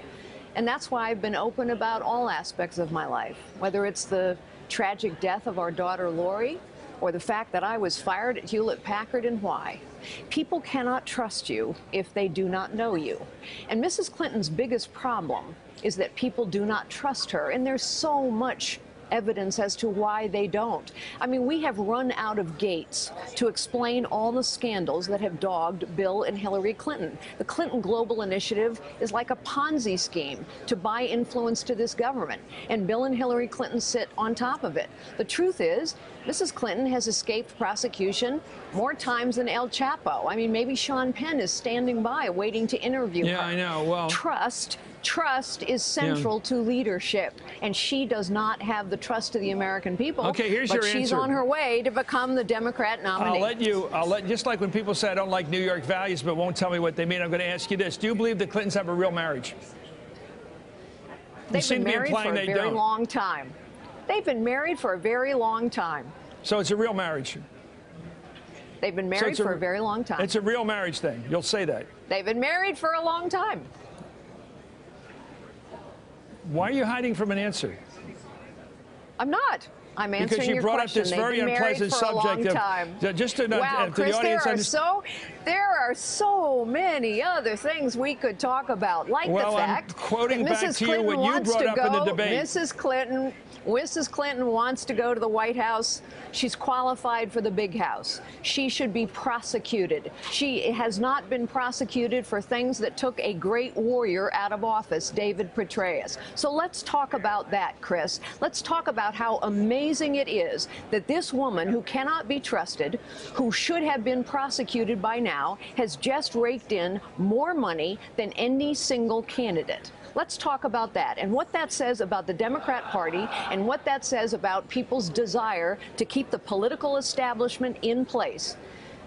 And that's why I've been open about all aspects of my life, whether it's the tragic death of our daughter Lori or the fact that I was fired at Hewlett Packard and why. People cannot trust you if they do not know you. And Mrs. Clinton's biggest problem is that people do not trust her. And there's so much evidence as to why they don't. I mean, we have run out of gates to explain all the scandals that have dogged Bill and Hillary Clinton. The Clinton Global Initiative is like a Ponzi scheme to buy influence to this government, and Bill and Hillary Clinton sit on top of it. The truth is, Mrs. Clinton has escaped prosecution more times than El Chapo. I mean, maybe Sean Penn is standing by waiting to interview Yeah, her. Yeah, I know. Well- trust trust is central to leadership and she does not have the trust of the american people Okay, here's but your she's answer. on her way to become the democrat nominee I'll let you, I'll let, just like when people say I don't like New York values but won't tell me what they mean, I'm going to ask you this. Do you believe the Clintons have a real marriage? they've seem been to be married implying for a they very don't. long time they've been married for a very long time So it's a real marriage. they've been So married a- for a very long time It's a real marriage thing. You'll say that. they've been married for a long time Why are you hiding from an answer? i'm not I'm answering Because you your brought question. up this They've very unpleasant for a long subject of just to, wow, uh, to Chris, the audience. there are so there are so many other things we could talk about, like Well, the I'm fact quoting that back Mrs. to you Clinton you wants brought to up go. in the debate. Mrs. Clinton, Mrs. Clinton wants to go to the White House. She's qualified for the big house. She should be prosecuted. She has not been prosecuted for things that took a great warrior out of office, David Petraeus. So let's talk about that, Chris. Let's talk about how amazing it is that this woman who cannot be trusted, who should have been prosecuted by now, has just raked in more money than any single candidate. Let's talk about that and what that says about the Democrat Party and what that says about people's desire to keep the political establishment in place.